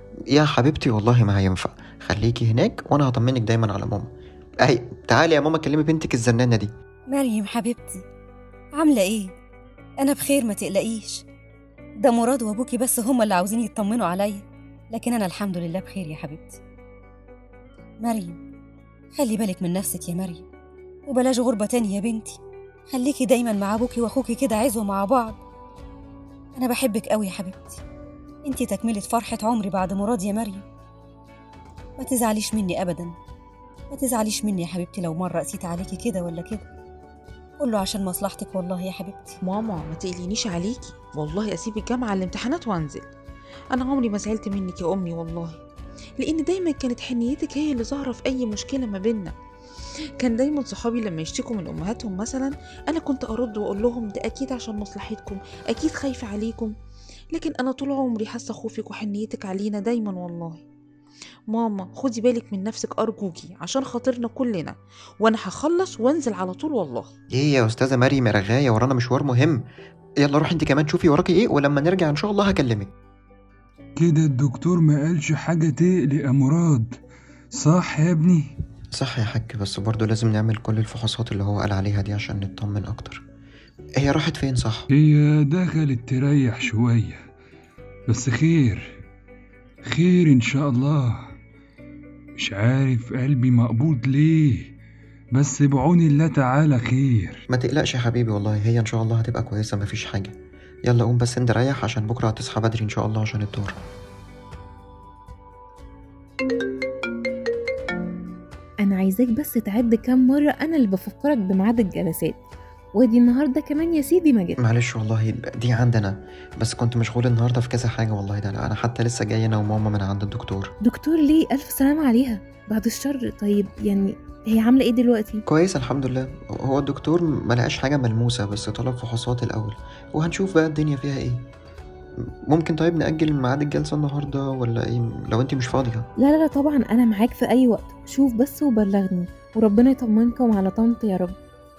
يا حبيبتي والله ما هينفع. خليكي هناك وأنا هطمنك دايما على ماما. أهي تعالي يا ماما كلمي بنتك الزنانة دي. مريم حبيبتي عاملة إيه؟ أنا بخير ما تقلقيش. ده مراد وأبوكي بس هما اللي عاوزين يطمنوا عليا. لكن أنا الحمد لله بخير يا حبيبتي. مريم خلي بالك من نفسك يا مريم وبلاش غربة تانية يا بنتي. خليكي دايما مع أبوكي وأخوكي كده عزوا مع بعض. أنا بحبك قوي يا حبيبتي. أنتي تكملة فرحة عمري بعد مراد يا مريم. ما تزعليش مني أبدا. ما تزعليش مني يا حبيبتي لو مرة قسيت عليكي كده ولا كده. كله عشان مصلحتك والله يا حبيبتي. ماما ما تقلينيش عليكي. والله اسيب الجامعة الامتحانات وانزل. أنا عمري ما زعلت منك يا أمي والله. لأن دايما كانت حنيتك هي اللي ظاهرة في أي مشكلة ما بينا كان دايما صحابي لما يشتكوا من أمهاتهم مثلا أنا كنت أرد وأقول لهم ده أكيد عشان مصلحتكم أكيد خايفة عليكم. لكن أنا طول عمري حاسة خوفك وحنيتك علينا دايما والله. ماما خدي بالك من نفسك أرجوكي عشان خاطرنا كلنا وأنا هخلص وأنزل على طول والله. إيه يا أستاذة مريم يا رغاية ورانا مشوار مهم. يلا روحي أنت كمان شوفي وراكي إيه ولما نرجع إن شاء الله هكلمك. كده الدكتور ما قالش حاجة تقلق يا مراد. صح يا ابني؟ صح يا حاج بس برضه لازم نعمل كل الفحوصات اللي هو قال عليها دي عشان نطمن أكتر. هي راحت فين صح؟ هي دخلت تريح شوية بس خير. خير إن شاء الله. مش عارف قلبي مقبوض ليه بس بعون الله تعالى خير. ما تقلقش يا حبيبي والله هي إن شاء الله هتبقى كويسة مفيش حاجة. يلا قوم بس انت ريح عشان بكرة هتصحى بدري إن شاء الله عشان الدور. أنا عايزاك بس تعد كام مرة أنا اللي بفكرك بميعاد الجلسات. وادي النهاردة كمان يا سيدي ما جيت. معلش والله دي عندنا بس كنت مشغول النهارده في كذا حاجة والله. ده أنا حتى لسه جاي أنا وماما من عند الدكتور. دكتور ليه؟ ألف سلامة عليها. بعد الشر طيب يعني هي عاملة إيه دلوقتي؟ كويس الحمد لله. هو الدكتور ما لقاش حاجة ملموسة بس طلب فحوصات الأول. وهنشوف بقى الدنيا فيها إيه. ممكن طيب نأجل ميعاد الجلسة النهاردة ولا إيه؟ لو أنتي مش فاضية. لا لا لا طبعا أنا معاك في أي وقت. شوف بس وبلغني. وربنا يطمنكم على طنط يا رب.